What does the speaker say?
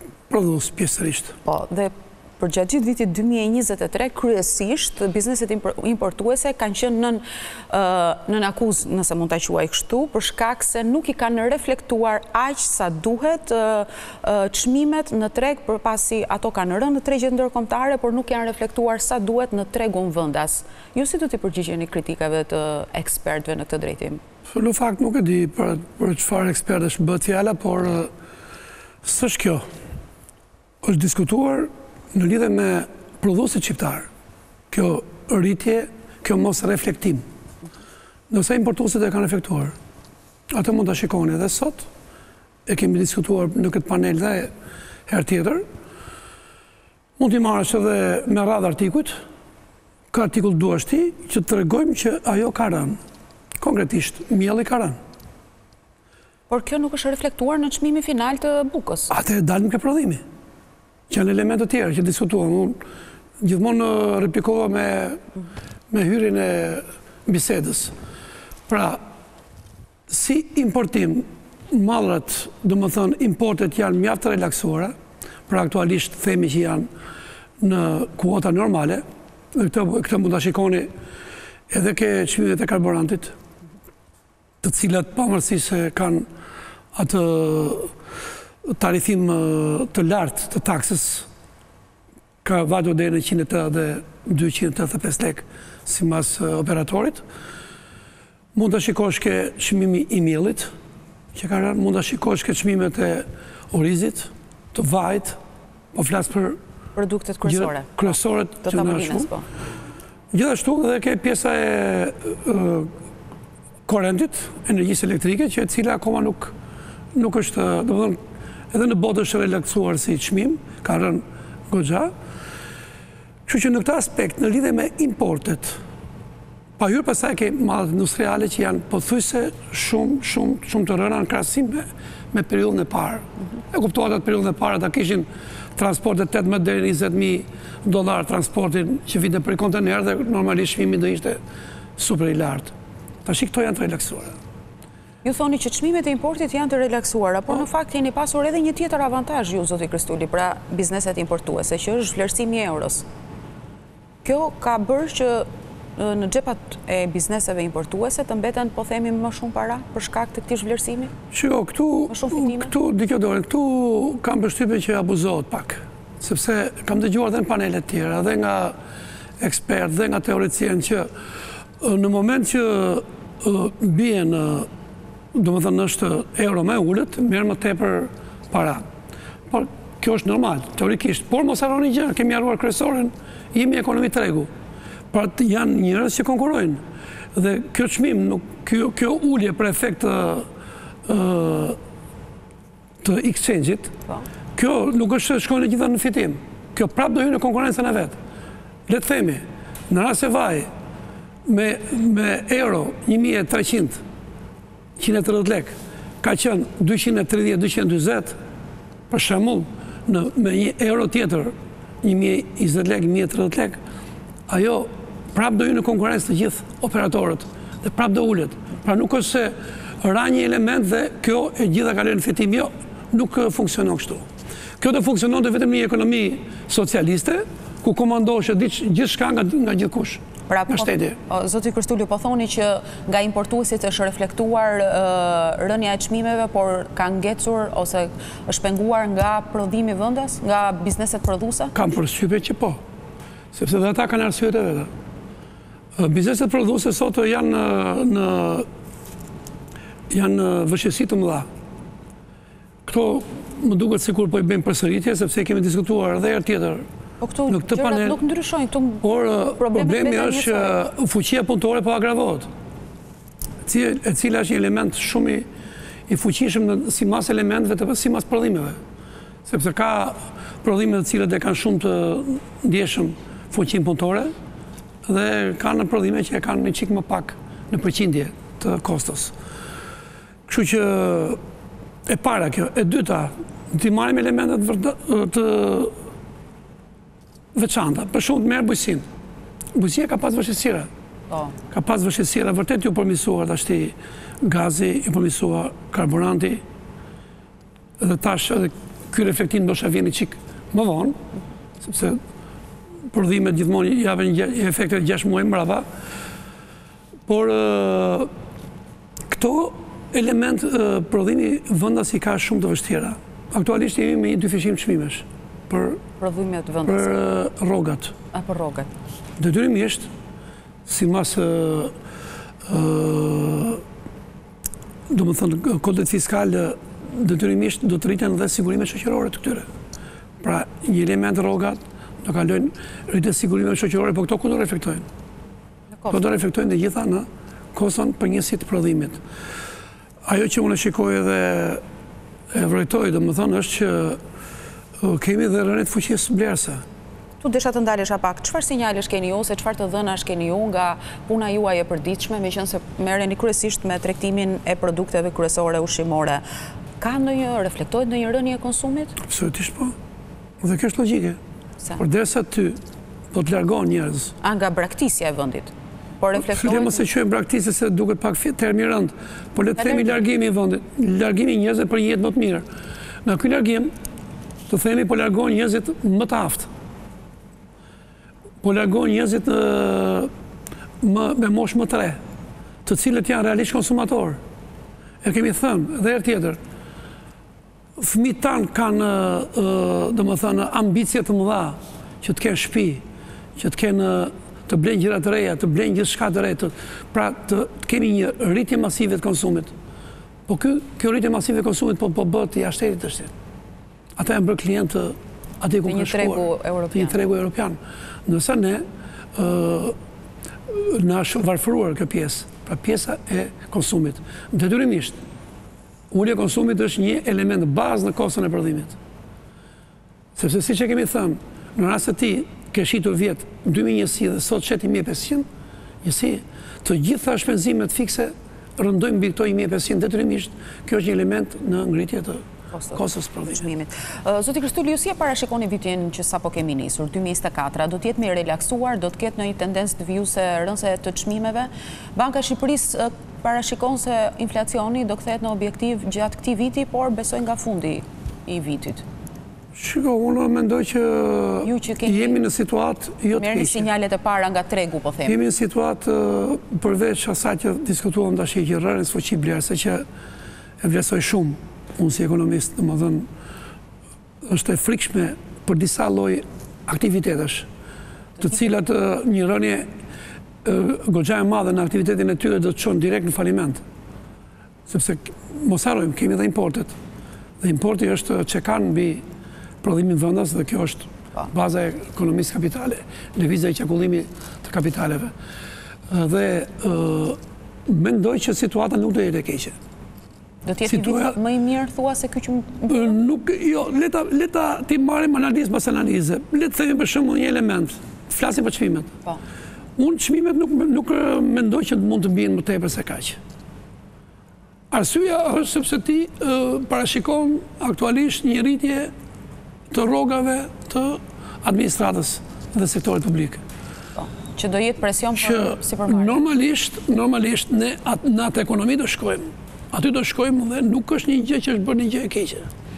prodhues pjesërisht. Po, dhe përgjatë gjithë vitit dy mijë e njëzet e tre, kryesisht bizneset importuese kanë qenë nën nën akuzë, nëse mund ta quaj kështu, për shkak se nuk i kanë reflektuar aq sa duhet çmimet në treg, pasi ato kanë rënë në tregjet ndërkombëtare, por nuk janë reflektuar sa duhet në tregun vendas. Ju si do t'i përgjigjeni kritikave të ekspertëve në këtë drejtim? Në fakt nuk e di për çfarë ekspertësh bëhet fjala, por s'është kjo. Është diskutuar në lidhje me prodhuesit shqiptarë kjo rritje, kjo mosreflektim. Ndërsa importuesit e kanë reflektuar. Atë mund ta shikoni edhe sot, e kemi diskutuar në këtë panel dhe herë tjetër. Mund t'i marrësh edhe me radhë artikujt, kë artikull të duash ti, që të tregojmë që ajo ka rënë. Konkretisht, mielli ka rënë. Por kjo nuk është reflektuar në çmimin final të bukës. Aty dalim ke prodhimi. Që janë elementë të tjerë që diskutuam. Unë gjithmonë replikova me, me hyrjen e bisedës. Pra, Si importim, mallrat, domethënë importet janë mjaft të relaksuara, pra aktualisht themi që janë në kuota normale, dhe këtë, këtë mund ta shikoni edhe ke çmimet e karburantit, të cilat pavarësisht se kanë atë tarifim të lartë të taksës, Ka vajtur deri në qind e tetëdhjetë e dy, qind e tetëdhjetë e pesë lekë sipas operatorit. Mund ta shikosh ke çmimi i miellit që ka rënë, mund ta shikosh ke çmimi i orizit, të vajit, po flas për produktet kryesore. Kryesoret të tavolinës po. Gjithashtu dhe ke pjesa e korentit, energjisë elektrike, që e cila akoma nuk nuk është, domethënë edhe në botë është relaksuar si çmim, ka rënë goxha. Kështu që në këtë aspekt, në lidhe me importet, pa hyrë pastaj ke mallrat industriale që janë pothuajse shumë, shumë, shumë të rëna në krahasim me, me periudhën e parë. E kuptuat atë periudhën e parë, ata kishin transportet 18 deri 20.000 dollarë transportin që vinte për kontejnerë dhe normalisht çmimi do ishte super i lartë. Tashi këto janë të relaksuara. Ju thoni që çmimet e importit janë të relaksuara, por po. në fakt keni pasur edhe një tjetër avantazh ju, Zoti Kristulli, pra bizneset importuese, që është zhvlerësimi i euros. Kjo ka bërë që në xhepat e bizneseve importuese të mbeten po themi më shumë para për shkak të këtij zhvlerësimi? Shiko, këtu, këtu, dëgjo Dorë, këtu kam përshtypje që abuzohet pak. Sepse kam dëgjuar dhe në panele të tjera, dhe nga ekspertë, dhe nga teoricienë, që në moment që bie në, domethënë, është euro më e ulët, merr më tepër para. Por, kjo është normal, teorikisht. Por, mos harroni një gjë, kemi harruar kryesoren, jemi ekonomi tregu. Pra, janë njerëz që konkurrojnë. Dhe ky çmim, kjo ulje për efekt të exchange-it, kjo nuk është se shkon e gjitha në fitim. Kjo prapë do hyjë në konkurrencën e vet. Le të themi, në rast se vaji, me euro 1300, 130 lek, ka qenë 230-220, për shembull, me një euro tjetër, 1020 lek, 1030 lek, Ajo prapë do hyjë në konkurrencë të gjithë operatorët dhe prapë do ulet. Pra nuk është se ra një element dhe kjo e gjitha kalon në fitim, jo, nuk funksionon kështu. Kjo do funksiononte vetëm në një ekonomi socialiste, ku komandohesh gjithçka nga gjithkush, pra, nga po, shteti. Zoti Kristulli, po thoni që nga importuesit është reflektuar rënia e çmimeve, por ka ngecur ose është penguar nga prodhimi vendas, nga bizneset prodhuese? Kam përshtypje që po. Sepse dhe ata kanë arsyet e veta. Bizneset prodhuese sot janë në janë vështirësi të mëdha. Këto më duket sikur po i bëjmë përsëritje sepse i kemi diskutuar edhe herë tjetër. Po këtu gjërat nuk ndryshojnë, këtu por problemi është fuqia punëtore po agravohet. E cila është një element shumë i fuqishëm simas elementeve të, simas prodhimeve. Sepse ka prodhime të cilat e kanë shumë të ndjeshëm fuqinë punëtore dhe kanë prodhime që e kanë një çik më pak në përqindje të kostos. Kështu që e para kjo, e dyta, t'i marrim elementet të veçanta, për shembull të marrim bujqësinë. Bujqësia ka pas vështësira. Po. Ka pas vështësira, vërtet u përmirësua tashti gazi, u përmirësua karburanti, Dhe tash edhe ky reflektim ndoshta vjen një çik më vonë, sepse prodhimet gjithmonë japin një efekt 6 muaj mbrapa. Por këto element prodhimi vendas i ka shumë të vështira. Aktualisht jemi me një dyfishim çmimesh për prodhimet vendas për rrogat. A për rrogat. Detyrimisht sipas Domethënë, kodit fiskal detyrimisht do të rriten dhe sigurimet shoqërore të këtyre. Pra, një element rrogat do kalojnë rritje sigurime shoqërore, por këto ku do reflektojnë? Po do reflektojnë të gjitha në koston për njësi të prodhimit. Ajo që unë shikoj edhe e vrojtoj, domethënë, është që kemi dhe rënie të fuqisë blerëse. Këtu desha të ndalesha pak, çfarë sinjalesh keni ju ose çfarë të dhënash keni ju nga puna juaj e përditshme, meqenëse merreni kryesisht me tregtimin e produkteve kryesore ushqimore? Ka ndonjë, reflektohet ndonjë rënie e konsumit? Absolutisht po. Dhe kjo është logjike. Pse? Përderisa aty do të largohen njerëz. A nga braktisja e vendit? Po reflektohet? Le të mos e quajmë braktisje se duket pak term i rëndë, por le të themi largimi i vendit, largimi i njerëzve për një jetë më të mirë. Nga ky largim Të themi po largohen njerëzit më të aftë. Po largohen njerëzit më me moshë më të re, të cilët janë realisht konsumatorë. E kemi thënë dhe herë tjetër. Fëmijët tanë kanë, domethënë, ambicie të mëdha që të kenë shtëpi, që të kenë të blenë gjëra të reja, të blenë gjithçka të re, pra të kemi një rritje masive të konsumit. Po ky, kjo rritje masive e konsumit po po bëhet jashtë shtetit tash. Ata janë bërë klientë atje ku kanë shkuar. Të një tregu europian. Të një tregu europian. Ndërsa ne ë na është varfëruar kjo pjesë, pra pjesa e konsumit. Detyrimisht, ulja e konsumit është një element bazë në koston e prodhimit. Sepse siç e kemi thënë, në rast se ti ke shitur vjet dy mijë njësi dhe sot shet një mijë e pesëqind njësi, të gjitha shpenzimet fikse rëndojnë mbi këto një mijë e pesëqind detyrimisht, kjo është një element në ngritje të kostos së prodhimit. Zoti Kristulli, ju si e parashikoni vitin që sapo kemi nisur, dy mijë e njëzet e katër, a do të jetë më i relaksuar, do të ketë ndonjë tendencë të vijojë rënëse të çmimeve? Banka e Shqipërisë parashikon se inflacioni do kthehet në objektiv gjatë këtij viti, por besoj nga fundi i vitit? Shiko, unë mendoj që jemi në situatë jo të keqe. Merrni sinjalet e para nga tregu, po them. Jemi në situatë përveç asaj që diskutuam tash që ka rënë fuqia blerëse që e vlerësoj shumë unë si ekonomist, domethënë Është e frikshme për disa lloj aktivitetesh, të cilat një rënie goxha e madhe në aktivitetin e tyre do t'i çojë direkt në faliment. Sepse mos harrojmë, kemi dhe importet. Dhe importi është që kanë mbi prodhimin vendas dhe kjo është po. baza e ekonomisë kapitale, lëvizja e qarkullimit të kapitaleve. Dhe mendoj që situata nuk do jetë e keqe. Do të jetë një vit më i mirë thua se ky që më Nuk, jo, le ta le ta t'i marrim analizë pas analize. Le të themi për shembull një element. Flasim për çmimet. Po. Unë çmimet nuk nuk mendoj që mund të bien më tepër se kaq. Arsyeja është sepse ti parashikon aktualisht një rritje të rrogave të administratës dhe sektorit publik. Po, që do jetë presion për sipërmarrje. Normalisht, normalisht, në atë, në atë ekonomi do shkojmë. Aty do shkojmë dhe nuk është një gjë që është bërë një gjë e keqe.